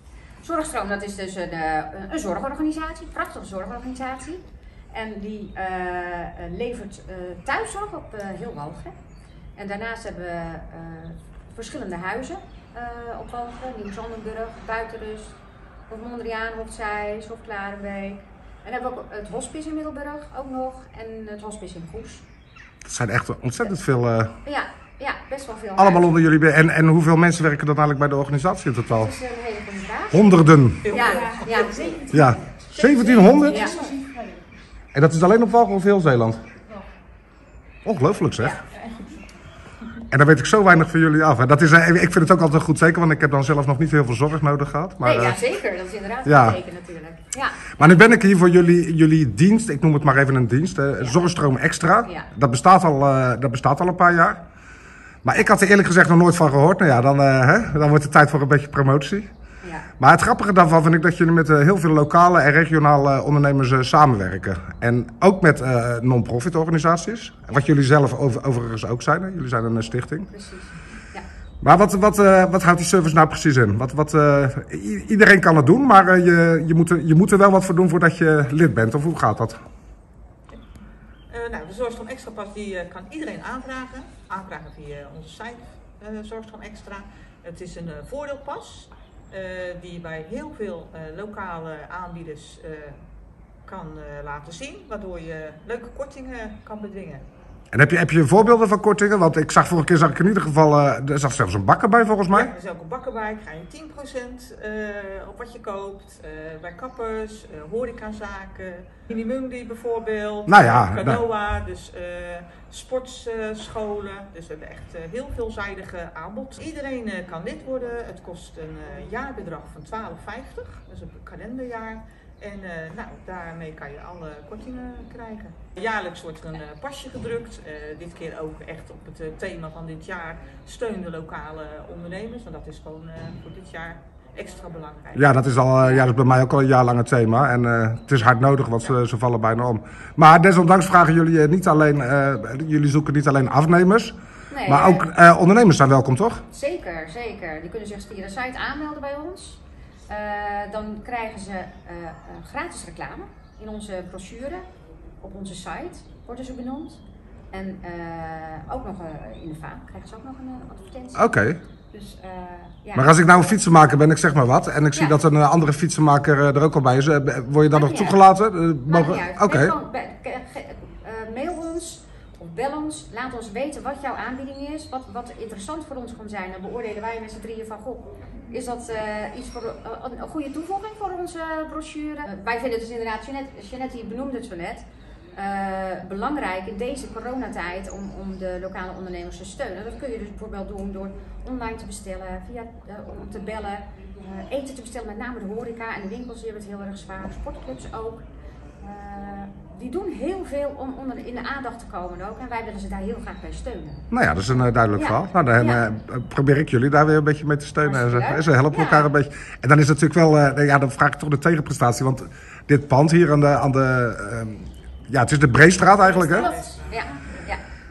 Zorgstroom, dat is dus een, eh, een zorgorganisatie, een prachtige zorgorganisatie. En die uh, levert uh, thuiszorg op uh, heel Walcheren. En daarnaast hebben we verschillende huizen op Walcheren. Nieuw-Zandenburg, Buitenrust, Hof Mondriaan, Hof Zeist, Hof Klarenbeek. En dan hebben we ook het hospice in Middelburg ook nog en het hospice in Goes. Dat zijn echt ontzettend veel... Ja, ja, best wel veel. Allemaal onder jullie. En, en hoeveel mensen werken dan eigenlijk bij de organisatie in totaal? Dat is een hele. Honderden. Ja, ja. Ja, 1700? Ja. En dat is alleen op Walcheren of heel Zeeland? Ongelooflijk zeg. En dan weet ik zo weinig van jullie af. Dat is, eh, ik vind het ook altijd goed, zeker, want ik heb dan zelf nog niet heel veel zorg nodig gehad. Maar, Nee, ja, eh, zeker. Dat is inderdaad ja. teken natuurlijk. Ja. maar nu ben ik hier voor jullie, jullie dienst, ik noem het maar even een dienst, Zorgstroom Extra. Ja. Dat, bestaat al, eh, dat bestaat al een paar jaar. Maar ik had er eerlijk gezegd nog nooit van gehoord. Nou ja, dan, eh, hè, dan wordt het tijd voor een beetje promotie. ja. Maar het grappige daarvan vind ik dat jullie met eh, heel veel lokale en regionale ondernemers eh, samenwerken. En ook met non-profit organisaties. Wat jullie zelf over, overigens ook zijn. Hè? Jullie zijn een stichting. Precies. Ja. Maar wat, wat, wat houdt die service nou precies in? Wat, wat, iedereen kan het doen, maar je, je, moet er, je moet er wel wat voor doen voordat je lid bent. Of hoe gaat dat? Nou, de Zorgstroom Extra Pas die, kan iedereen aanvragen. Aanvragen via onze site eh Zorgstroom Extra. Het is een eh, voordeelpas eh, die je bij heel veel lokale aanbieders kan laten zien. Waardoor je leuke kortingen kan bedwingen. En heb je, heb je voorbeelden van kortingen? Want ik zag vorige keer zag ik in ieder geval, eh, er zat zelfs een bakker bij volgens mij. Ja, er is ook een bakker bij. Krijg je 10% eh, op wat je koopt. Eh, bij kappers, horecazaken, Minimundi bijvoorbeeld. Nou ja, eh, Canoa, dus sportscholen. dus we hebben echt heel veelzijdige aanbod. Iedereen kan lid worden. Het kost een jaarbedrag van 12,50. Dat is op een kalenderjaar. En eh, nou, daarmee kan je alle kortingen krijgen. Jaarlijks wordt er een eh, pasje gedrukt. Eh, dit keer ook echt op het thema van dit jaar. Steun de lokale ondernemers. Want dat is gewoon eh, voor dit jaar extra belangrijk. Ja, dat is, al, ja, dat is bij mij ook al een jaar lang het thema. En eh, het is hard nodig, want ze, ze vallen bijna om. Maar desondanks vragen jullie niet alleen, eh, jullie zoeken niet alleen afnemers. Nee, Maar ook eh, ondernemers zijn welkom, toch? Zeker, zeker. Die kunnen zich via de site aanmelden bij ons. Eh, dan krijgen ze eh, gratis reclame in onze brochure. Op onze site worden ze benoemd. En eh, ook nog in de vaan krijgen ze ook nog een advertentie. Oké. Dus, ja. Maar als ik nou een fietsenmaker ben, ik zeg maar wat, en ik zie Ja. dat een andere fietsenmaker er ook al bij is, word je dan nog toegelaten? Mogen-. Oké. Eh, mail ons bel ons. Laat ons weten wat jouw aanbieding is. Wat, wat interessant voor ons kan zijn. Dan beoordelen wij met z'n drieën van, goh, is dat eh, iets voor eh, een, goede toevoeging voor onze brochure? Eh, wij vinden dus inderdaad, Jeanette, die benoemde het zo net, belangrijk in deze coronatijd om, om de lokale ondernemers te steunen. Dat kun je dus bijvoorbeeld doen door online te bestellen, via, te bellen, eten te bestellen, met name de horeca en de winkels hebben het heel erg zwaar, sportclubs ook. Eh, die doen heel veel om onder in de aandacht te komen ook en wij willen ze daar heel graag bij steunen. Nou ja, dat is een eh, duidelijk Ja. verhaal. Nou, dan Ja. eh, probeer ik jullie daar weer een beetje mee te steunen. En ze, ze helpen elkaar een beetje. En dan is het natuurlijk wel, eh, ja, dan vraag ik toch de tegenprestatie. Want dit pand hier aan de, aan de ehm, ja, het is de Breestraat eigenlijk, hè? Klopt. Ja,